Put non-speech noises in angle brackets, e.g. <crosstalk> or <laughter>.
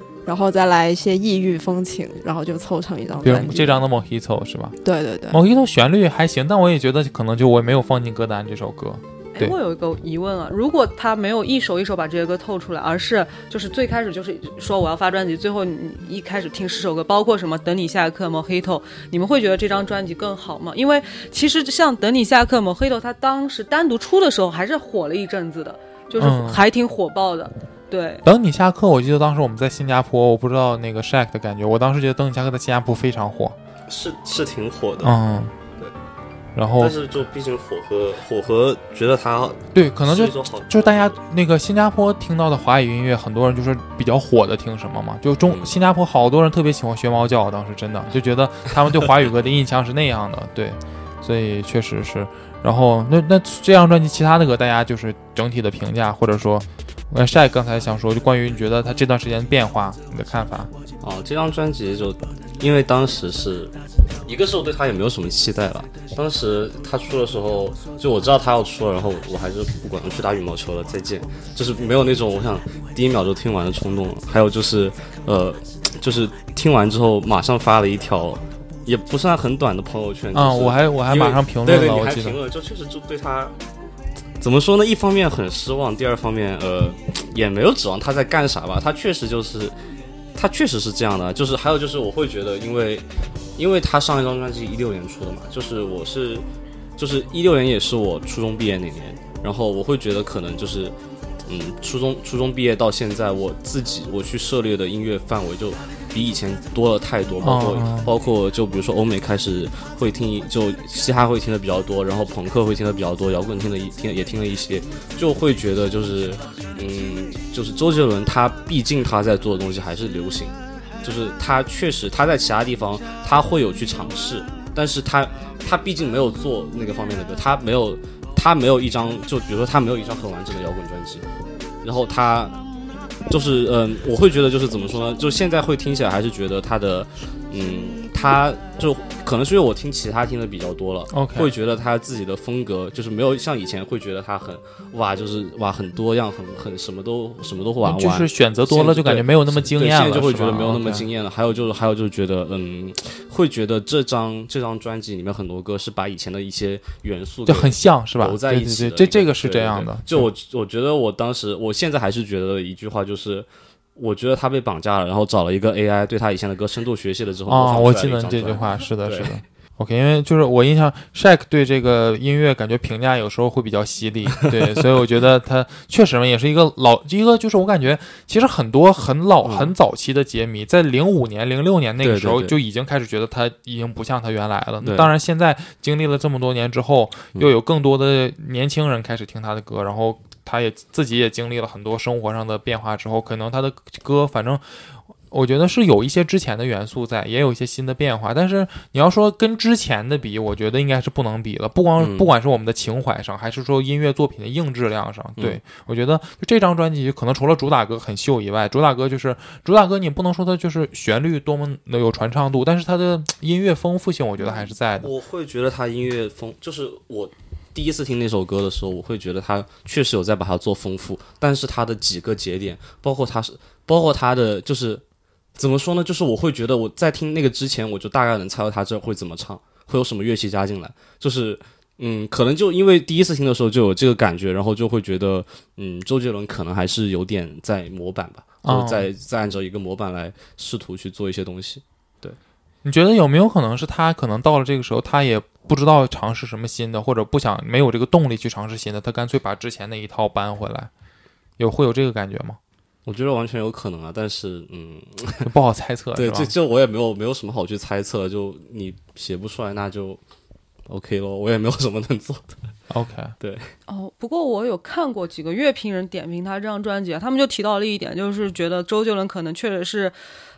然后再来一些异域风情，然后就凑成一张比如专辑。这张的《Mojito》是吧？对对对，《Mojito》旋律还行，但我也觉得可能就我没有放进歌单这首歌。哎对，我有一个疑问啊，如果他没有一首一首把这些歌透出来，而是就是最开始就是说我要发专辑，最后你一开始听十首歌，包括什么等你下课 Mojito，你们会觉得这张专辑更好吗？因为其实像等你下课 Mojito，它当时单独出的时候还是火了一阵子的，就是嗯还挺火爆的。对，等你下课，我记得当时我们在新加坡，我不知道那个 Shaq 的感觉，我当时觉得等你下课在新加坡非常火，是是挺火的，嗯，对。然后但是就毕竟火和火和觉得它对，可能就一种好，就是大家那个新加坡听到的华语音乐，很多人就是比较火的听什么嘛，就中嗯新加坡好多人特别喜欢学猫叫，当时真的就觉得他们对华语歌的印象是那样的，对，所以确实是。然后那那这张专辑其他的歌，大家就是整体的评价，或者说，呃晒刚才想说，就关于你觉得他这段时间的变化，你的看法？哦，这张专辑就因为当时是一个是我对他也没有什么期待吧，当时他出的时候就我知道他要出了，然后我还是不管我去打羽毛球了，再见，就是没有那种我想第一秒就听完的冲动了。还有就是呃，就是听完之后马上发了一条也不算很短的朋友圈，啊、嗯就是我还我还因为马上评对论对，了，你我还记得评，论，就确实就对他怎么说呢？一方面很失望，第二方面呃也没有指望他在干啥吧，他确实就是他确实是这样的，就是还有就是我会觉得，因为因为他上一张专辑一六年出的嘛，就是我是就是一六年也是我初中毕业那年，然后我会觉得可能就是。嗯，初中初中毕业到现在，我自己我去涉猎的音乐范围就比以前多了太多，包括、嗯嗯包括就比如说欧美开始会听，就嘻哈会听的比较多，然后朋克会听的比较多，摇滚听的一听也听了一些，就会觉得就是嗯，就是周杰伦他毕竟他在做的东西还是流行，就是他确实他在其他地方他会有去尝试，但是他他毕竟没有做那个方面的歌，他没有他没有一张就比如说他没有一张很完整的摇滚专辑，然后他就是嗯，我会觉得就是怎么说呢，就现在会听起来还是觉得他的嗯，他就可能是因为我听其他听的比较多了。 OK 会觉得他自己的风格就是没有像以前会觉得他很哇，就是哇很多样，很很什么都什么都玩玩，嗯就是选择多现了，在就感觉对没有那么惊对艳现了，在就会是觉得吧没有那么 OK 惊艳了。还有就是，还有就是觉得，嗯，会觉得这张这张专辑里面很多歌是把以前的一些元素就给很像是吧？揉在对一起对对，的这一这个是对这对样对的。就我我觉得我当时，我现在还是觉得一句话就是。我觉得他被绑架了，然后找了一个 AI 对他以前的歌深度学习了之后，啊、模仿我记出来得了一你张这句专辑。话，是的，是对的。OK，因为就是我印象，Shaq 对这个音乐感觉评价有时候会比较犀 <laughs> 利，对，所以我觉得他确实嘛，也是一个老一个，就是我感觉其实很多很老、嗯很早期的杰迷，在零五年、零六年那个对对时候对就已经开始觉得他已经不像他原来了。那对当然，现在经历了这么多年之后，嗯又有更多的年轻人开始听他的歌，然后他也自己也经历了很多生活上的变化之后，可能他的歌反正。我觉得是有一些之前的元素在，也有一些新的变化，但是你要说跟之前的比，我觉得应该是不能比了。不光、嗯不管是我们的情怀上，还是说音乐作品的硬质量上，嗯对、我觉得就这张专辑，可能除了主打歌很秀以外，主打歌就是主打歌，你不能说它就是旋律多么的有传唱度，但是它的音乐丰富性，我觉得还是在的。我会觉得他音乐风，就是我第一次听那首歌的时候，我会觉得他确实有在把它做丰富，但是他的几个节点，包括他是，包括他的就是怎么说呢？就是我会觉得我在听那个之前，我就大概能猜到他这会怎么唱，会有什么乐器加进来，就是。嗯，可能就因为第一次听的时候就有这个感觉，然后就会觉得，嗯，周杰伦可能还是有点在模板吧，哦就在在按照一个模板来试图去做一些东西。你觉得有没有可能是他可能到了这个时候，他也不知道尝试什么新的，或者不想没有这个动力去尝试新的，他干脆把之前那一套搬回来，有会有这个感觉吗？我觉得完全有可能啊，但是，嗯，就不好猜 <laughs> 测，对，是吧这这我也没有没有什么好去猜测，就你写不出来那就 OK 咯，我也没有什么能做的。 OK，哦，不过我有看过几个乐评人点评他这张专辑啊，他们就提到了一点，就是觉得周杰伦可能确实是